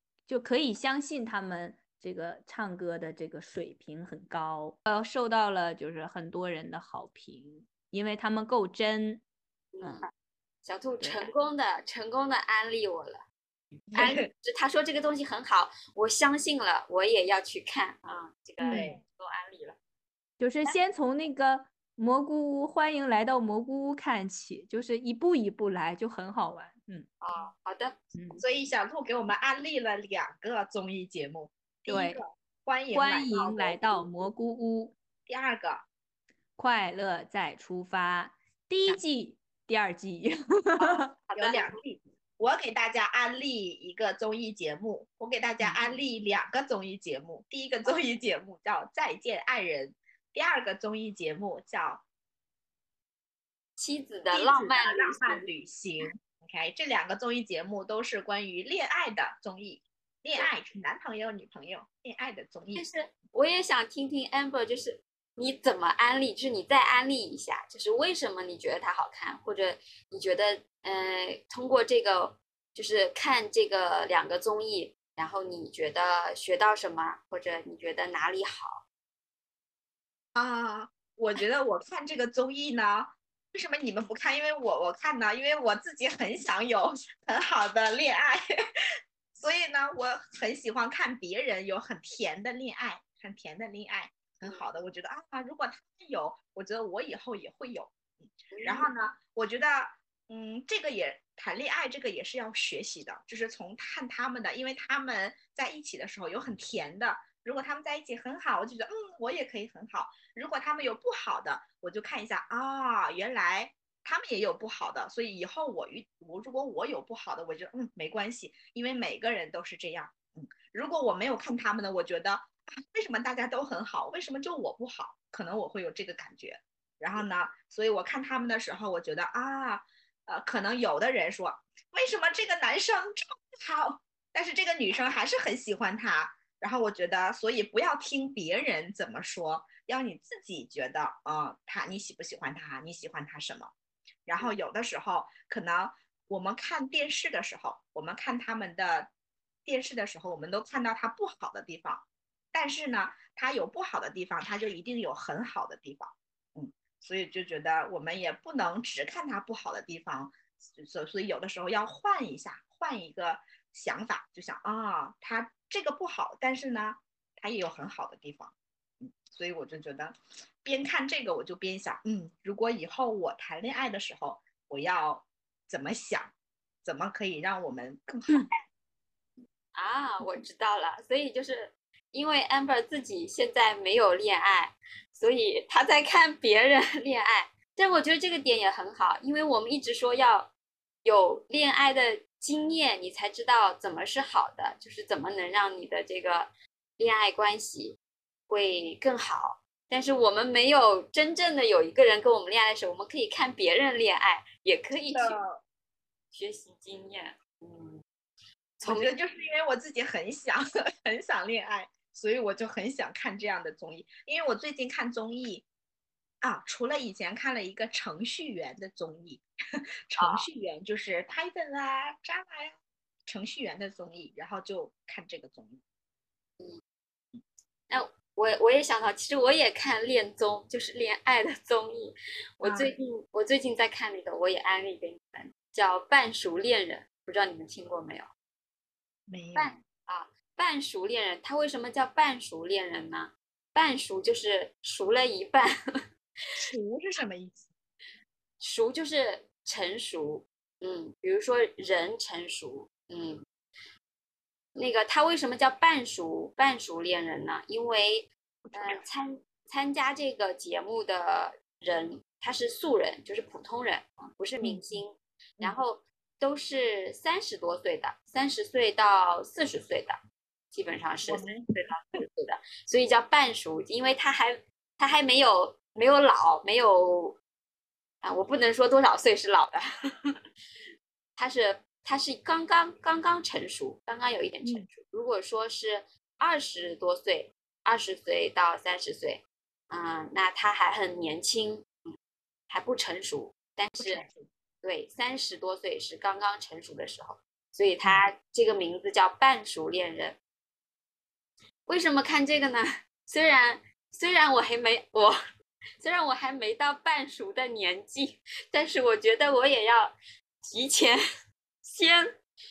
就可以相信他们这个唱歌的这个水平很高，呃，受到了就是很多人的好评，因为他们够真。嗯嗯，小兔对成功的成功的安利我 了，安利就他说这个东西很好，我相信了，我也要去看啊，这个嗯对。都安利了，就是先从那个蘑菇屋，欢迎来到蘑菇屋看起，就是一步一步来，就很好玩。嗯啊好的，嗯，所以小兔给我们安利了两个综艺节目，第一对个欢迎欢迎来到蘑菇蘑菇屋，第二个快乐再出发，第一季、第二季。 好有的，两例，我给大家安利一个综艺节目，我给大家嗯安利两个综艺节目，第一个综艺节目叫《再见爱人》，第二个综艺节目叫妻子《的妻浪子漫的旅浪漫行旅行》。OK，这两个综艺节目都是关于恋爱的综艺，恋爱是男朋友、女朋友，恋爱的综艺但。是我也想听听 Amber，就是你怎么安利，就是你再安利一下，就是为什么你觉得它好看，或者你觉得，呃，通过这个就是看这个两个综艺，然后你觉得学到什么，或者你觉得哪里好？啊，我觉得我看这个综艺呢，为什么你们不看？因为我我看呢，因为我自己很想有很好的恋爱， 所以呢，我很喜欢看别人有很甜的恋爱，很甜的恋爱，很好的。我觉得啊，如果他们有，我觉得我以后也会有。然后呢，我觉得，嗯，这个也谈恋爱，这个也是要学习的，就是从看他们的，因为他们在一起的时候有很甜的，如果他们在一起很好，我就觉得，嗯，我也可以很好；如果他们有不好的，我就看一下啊，原来他们也有不好的，所以以后我遇我如果我有不好的，我就嗯没关系，因为每个人都是这样。嗯，如果我没有看他们的，我觉得啊，为什么大家都很好，为什么就我不好？可能我会有这个感觉。然后呢，所以我看他们的时候，我觉得啊，呃，可能有的人说，为什么这个男生这么好，但是这个女生还是很喜欢他。然后我觉得，所以不要听别人怎么说，要你自己觉得，嗯、呃，他你喜不喜欢他，你喜欢他什么。然后有的时候，可能我们看电视的时候，我们看他们的电视的时候，我们都看到他不好的地方，但是呢，他有不好的地方，他就一定有很好的地方。所以就觉得我们也不能只看他不好的地方，所所以有的时候要换一下，换一个想法，就想啊，他这个不好，但是呢，他也有很好的地方，嗯，所以我就觉得，边看这个我就边想，嗯，如果以后我谈恋爱的时候，我要怎么想，怎么可以让我们更好？啊，我知道了，所以就是因为 Amber 自己现在没有恋爱，所以她在看别人 恋爱。但我觉得这个点也很好，因为我们一直说要有恋爱的经验，你才知道怎么是好的，就是怎么能让你的这个恋爱关系会更好。但是我们没有真正的有一个人跟我们恋爱的时候，我们可以看别人恋爱，也可以去学习经验。嗯。我觉得就是因为我自己很想 很想恋爱，所以我就很想看这样的综艺。因为我最近看综艺啊，除了以前看了一个程序员的综艺， 啊程序员就是 Python 啊、Java 呀、程序员的综艺，然后就看这个综艺。那我我也想到，其实我也看恋综，就是恋爱的综艺。我最近、我最近在看那个，我也安利给你们，叫《半熟恋人》，不知道你们听过没有？没有，半啊，半熟恋人，他为什么叫半熟恋人呢？半熟就是熟了一半，熟是什么意思？熟就是成熟，嗯，比如说人成熟，嗯，那个他为什么叫半熟半熟恋人呢？因为嗯、呃参参加这个节目的人他是素人，就是普通人，啊不是明星，然后都是三十多岁的，三十岁到四十岁的，基本上是我三十们岁到四十岁的，所以叫半熟，因为他还他还没有没有老，没有啊，我不能说多少岁是老的，他是他是刚刚刚刚成熟，刚刚有一点成熟。如果说是二十多岁，二十岁到三十岁，嗯，那他还很年轻，嗯，还不成熟，但是。对，三十多岁是刚刚成熟的时候，所以他这个名字叫半熟恋人。为什么看这个呢？虽然虽然我还没我，虽然我还没到半熟的年纪，但是我觉得我也要提前先